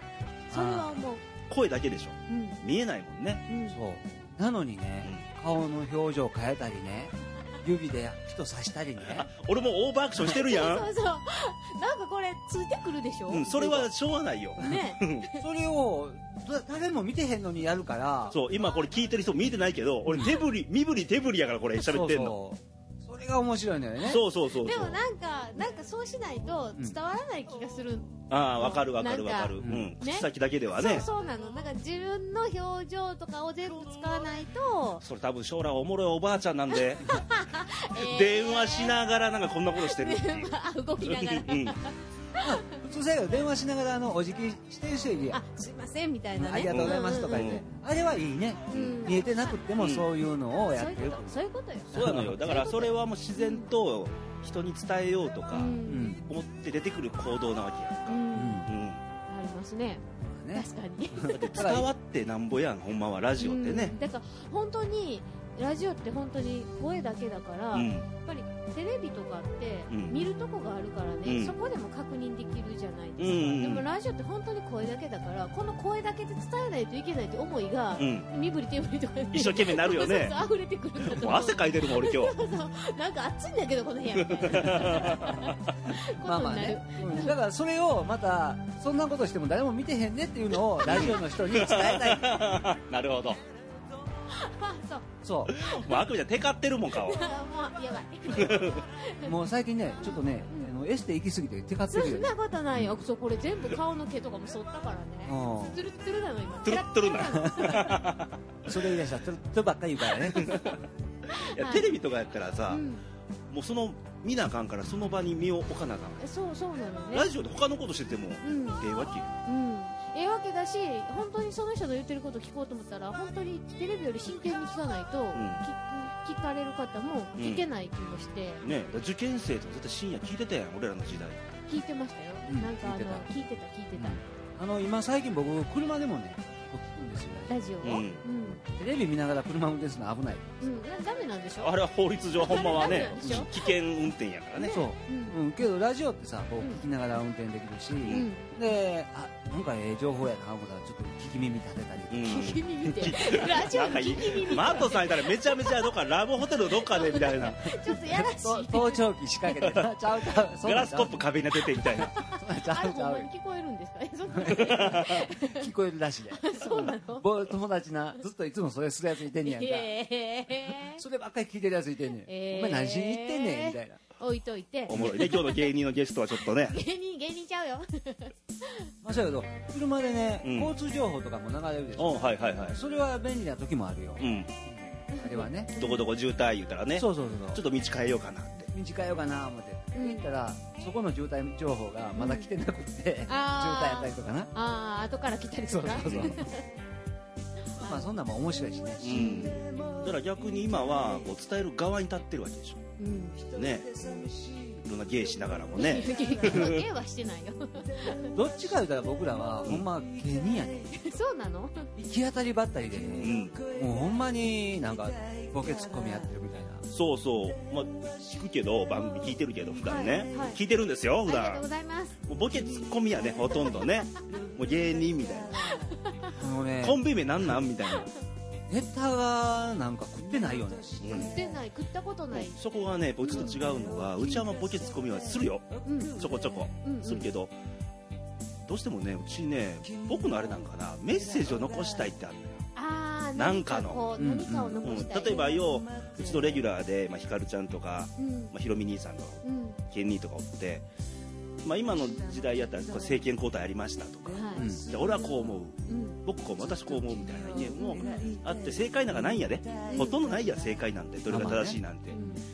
それは思う声だけでしょうん見えないもんね、うんそうなのにうねん顔の表情変えたりね指で人刺した りねあ俺もオーバーアクションしてるやん そうそうなんかこれついてくるでしょ、うん、それはしょうがないよねそれをだ誰も見てへんのにやるからそう今これ聞いてる人見えてないけど俺手振り身振り手振りやからこれ喋ってんのそうそうそれが面白いのよねそうそうそうそうでもなんかなんかそうしないと伝わらない気がするああわかるわかるなんわかかるううんね口先だけではねそうそうなのなんか自分の表情とかを全部使わない とそれ多分将来おもろいおばあちゃんなんで えー電話しながらなんかこんなことしてるっていう あ動きなが らうん普通そうやけど電話しながらあのお辞儀してる人いるやんあすいませんみたいなねありがとうございますとか言って、あれはいいね、うん見えてなくってもそういうのをやってる、そういうことそういうことそうなのよだからそれはもう自然と人に伝えようとかよ、ううんん思って出てくる行動なわけやうん、うんんん、ありますねね確か にうん、だって伝わってなんぼやんほんまはラジオってねうんだから本当にラジオって本当に声だけだから、うんやっぱりテレビとかってうん見るとこがあるからね、うんそこでも確認できるじゃないですか、うんでもラジオって本当に声だけだからこの声だけで伝えないといけないって思いがう、ん身振り手振りとかで一生懸命なるよ ねそうそう溢れてくるんもだとう思う汗かいてるもん俺今日 そうそうなんか暑いんだけどこの部屋みたいなまあこまとあになるね、うんだからそれをまたそんなことしても誰も見てへんねっていうのをラジオの人に伝えたいなるほどもあそうそうあくびちゃんテカってるもん顔うもうやばいうもう最近ねちょっとねあのエステ行き過ぎてテカってそるよんねなことないよ、そうこれ全部顔の毛とかも剃ったからねうんツルッツルなの今トゥルットゥル なそれ言い出したらトゥルッとばっかり言うから ねいやテレビとかやったらさ、うんもうその見なあかんからその場に身を置かなあかん、えそうそうなのねラジオで他のことしてても、うんええわけようんええわけだし本当にその人の言ってること聞こうと思ったら本当にテレビより真剣に聞かないと、き聞かれる方も聞けない気もして、ね、だから受験生とか絶対深夜聞いてたやん俺らの時代聞いてましたよ、うんなんかあの聞いてた聞いてた、あの今最近僕車でもね聞くんですよねラジオを、うんテレビ見ながら車運転するの危ないうん、なダメなんでしょあれは法律 上ほんまはねあれなんでしょ危険運転やからねそううんうん、けどラジオってさこう聞きながら運転できるし、うんであなんかええ情報やな思ったらちょっと聞き耳立てたり、うん聞き耳で ラジオなんのか聞いいき耳マットさんいたらめちゃめちゃどっかラブホテルのどっかで みたいなちょっとやらしいと盗聴器仕掛 けてちゃうちゃうガラスコップか壁に当ててみたいなちあゃれうちほゃうんまに聞こえるんですかえ そんな聞こえるらしいでそうなのぼ友達なずっといつもそれするやついてんねやんか、ええそればっかり聞いてるやついてんねん、えーお前何しに行ってんねんみたいな置いといておもろいね今日の芸人のゲストはちょっとね芸人芸人ちゃう よまあそうやけど車でね、うん交通情報とかも流れるでしょおんはいはいはいそれは便利な時もあるよ、うんあれはねどこどこ渋滞言うたらねちょそうそうそうそうっと道変えようかなって短いようかな思ってうん行ったらそこの渋滞情報がまだ来てなくて、渋滞やあっーたりとかなああ後から来たりそとうかそうそうまあそんなんも面白いしねうんだから逆に今はこう伝える側に立ってるわけでしうんょねいろんな芸しながらもね芸はしてないよどっちか言うたら僕らはほんま芸人やね そうなの行き当たりばったりでうねんもうほんまになんかボケツッコミやってるみたいなそうそう、まあ、聞くけど番組聞いてるけど普段ね、はいはい聞いてるんですよあ普りがとう段ございますもうボケツッコミやねほとんどねもう芸人みたいもうねなコンビ名なんなんみたいな、ネタがなんか食ってないよねうん食ってない食ったことないそこがねやっぱうちと違うのがうちはまあボケツッコミはするようんちょこちょこうんうんするけど、どうしてもねうちね僕のあれなんかなメッセージを残したいってあるのよああなんかの何かをう残んしたい例えばようちのレギュラーで、まあ、ひかるちゃんとか、うんまあ、ひろみ兄さんとかうんケン兄とかおって、まあ、今の時代やったらこれ政権交代ありましたとか、はういんじゃあ俺はこう思ううん僕こう思う私こう思うみたいな意見もあって正解なんかないんやでほとんどないや正解なんてどれが正しいなんて、うん